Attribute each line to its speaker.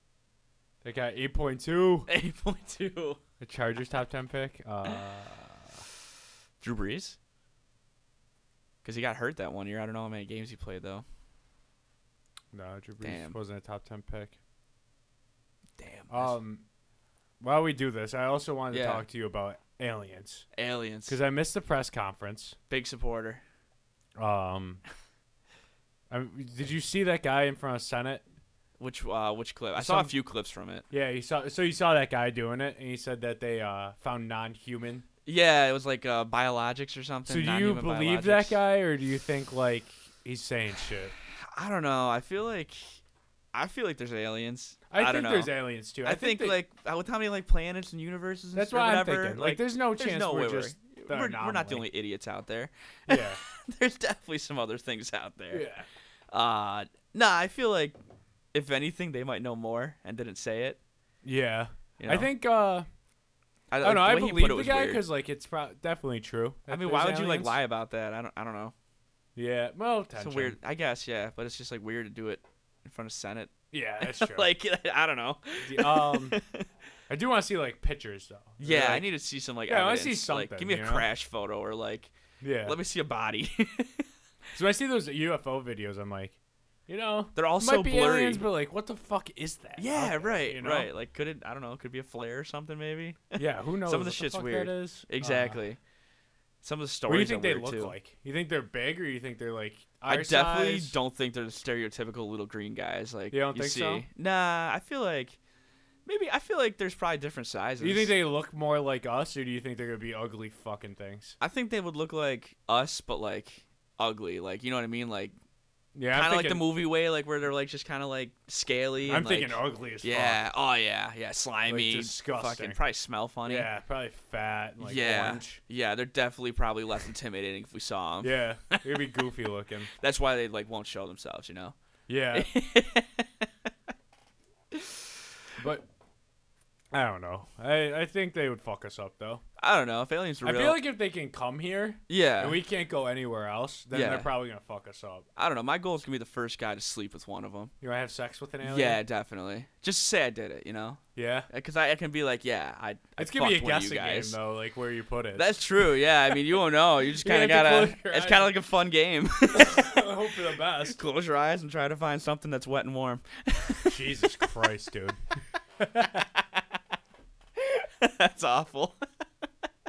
Speaker 1: They got eight point two.
Speaker 2: Eight point two.
Speaker 1: The Chargers top ten pick. Uh,
Speaker 2: Drew Brees. Because he got hurt that one year. I don't know how many games he played though.
Speaker 1: no, Drew Brees
Speaker 2: Damn.
Speaker 1: wasn't a top ten pick.
Speaker 2: Damn.
Speaker 1: Um, while we do this, I also wanted
Speaker 2: Yeah.
Speaker 1: to talk to you about aliens
Speaker 2: aliens.
Speaker 1: because I missed the press conference.
Speaker 2: Big supporter.
Speaker 1: Um, I, did you see that guy in front of Senate?
Speaker 2: Which uh, which clip? I saw a few clips from it.
Speaker 1: Yeah, you saw. So you saw that guy doing it, and he said that they uh, found non-human.
Speaker 2: Yeah, it was like uh, biologics or something.
Speaker 1: So do you believe that guy, or do you think like he's saying shit?
Speaker 2: I don't know. I feel like I feel like there's aliens.
Speaker 1: I,
Speaker 2: don't
Speaker 1: think
Speaker 2: know.
Speaker 1: there's aliens too.
Speaker 2: I, think,
Speaker 1: they-
Speaker 2: like uh, with how many like planets and universes and
Speaker 1: that's
Speaker 2: stuff,
Speaker 1: what I'm
Speaker 2: whatever,
Speaker 1: thinking. Like, there's no
Speaker 2: there's
Speaker 1: chance
Speaker 2: no
Speaker 1: we're just
Speaker 2: we're, we're not the only idiots out there.
Speaker 1: yeah.
Speaker 2: there's definitely some other things out there.
Speaker 1: Yeah.
Speaker 2: Uh, nah, I feel like if anything, they might know more and didn't say it.
Speaker 1: Yeah.
Speaker 2: you
Speaker 1: I think uh
Speaker 2: I,
Speaker 1: don't know, I
Speaker 2: the way he put
Speaker 1: believe
Speaker 2: it
Speaker 1: the
Speaker 2: was
Speaker 1: guy cuz like it's pro- definitely true.
Speaker 2: I mean, why would you like lie about that? I don't. I don't know.
Speaker 1: Yeah. Well,
Speaker 2: It's
Speaker 1: attention.
Speaker 2: weird. I guess yeah, but it's just like weird to do it in front of Senate.
Speaker 1: Yeah, that's true.
Speaker 2: like I don't know.
Speaker 1: Um I do want to see like pictures though.
Speaker 2: Yeah, I need to see some like
Speaker 1: Yeah, I wanna
Speaker 2: evidence.
Speaker 1: see
Speaker 2: like,
Speaker 1: something,
Speaker 2: give me a
Speaker 1: know?
Speaker 2: crash photo or like
Speaker 1: Yeah.
Speaker 2: let me see a body.
Speaker 1: so when I see those UFO videos, I'm like, you know,
Speaker 2: They're all so blurry.
Speaker 1: aliens, but like, what the fuck is that?
Speaker 2: yeah,
Speaker 1: there,
Speaker 2: right,
Speaker 1: you know?
Speaker 2: right. Like could it? I don't know. Could be a flare or something maybe.
Speaker 1: Yeah, who knows?
Speaker 2: Some of the shit's
Speaker 1: fuck
Speaker 2: weird.
Speaker 1: Uh,
Speaker 2: Exactly. some of the stories.
Speaker 1: what do you think they look
Speaker 2: too.
Speaker 1: like? You think they're big, or you think they're like?
Speaker 2: I definitely
Speaker 1: size?
Speaker 2: don't think they're the stereotypical little green guys. Like
Speaker 1: You don't think
Speaker 2: see.
Speaker 1: so?
Speaker 2: Nah, I feel like maybe I feel like there's probably different sizes.
Speaker 1: Do you think they look more like us, or do you think they're gonna be ugly fucking things?
Speaker 2: I think they would look like us, but like ugly. Like you know what I mean? Like
Speaker 1: Yeah,
Speaker 2: kind of like the movie way, like where they're like just kind of like scaly.
Speaker 1: I'm
Speaker 2: and,
Speaker 1: thinking
Speaker 2: like,
Speaker 1: ugly as
Speaker 2: Yeah. Oh yeah. Yeah. Slimy.
Speaker 1: disgusting.
Speaker 2: Fucking probably smell funny.
Speaker 1: Yeah, probably fat, and, like
Speaker 2: yeah.
Speaker 1: orange.
Speaker 2: Yeah. They're definitely probably less intimidating if we saw them.
Speaker 1: Yeah, they'd be goofy looking.
Speaker 2: That's why they like won't show themselves. You know.
Speaker 1: Yeah, but I don't know. I I think they would fuck us up though.
Speaker 2: I don't know if aliens are
Speaker 1: I
Speaker 2: real.
Speaker 1: feel like if they can come here
Speaker 2: yeah,
Speaker 1: and we can't go anywhere else, then
Speaker 2: Yeah.
Speaker 1: they're probably gonna fuck us up.
Speaker 2: I don't know. My goal is gonna be the first guy to sleep with one of them.
Speaker 1: You want to have sex with an alien?
Speaker 2: Yeah, definitely. Just say I did it, you know,
Speaker 1: Yeah.
Speaker 2: Uh, because I, I can be like, yeah, I. I
Speaker 1: It's gonna be a
Speaker 2: fucked one of you
Speaker 1: guessing game
Speaker 2: guys.
Speaker 1: though, like where you put it.
Speaker 2: That's true. Yeah, I mean, you won't know. You just
Speaker 1: You
Speaker 2: kind of
Speaker 1: have to
Speaker 2: gotta.
Speaker 1: close your
Speaker 2: It's
Speaker 1: eyes.
Speaker 2: kind of like a fun game.
Speaker 1: I hope for the best.
Speaker 2: Close your eyes and try to find something that's wet and warm.
Speaker 1: Jesus Christ, dude.
Speaker 2: that's awful.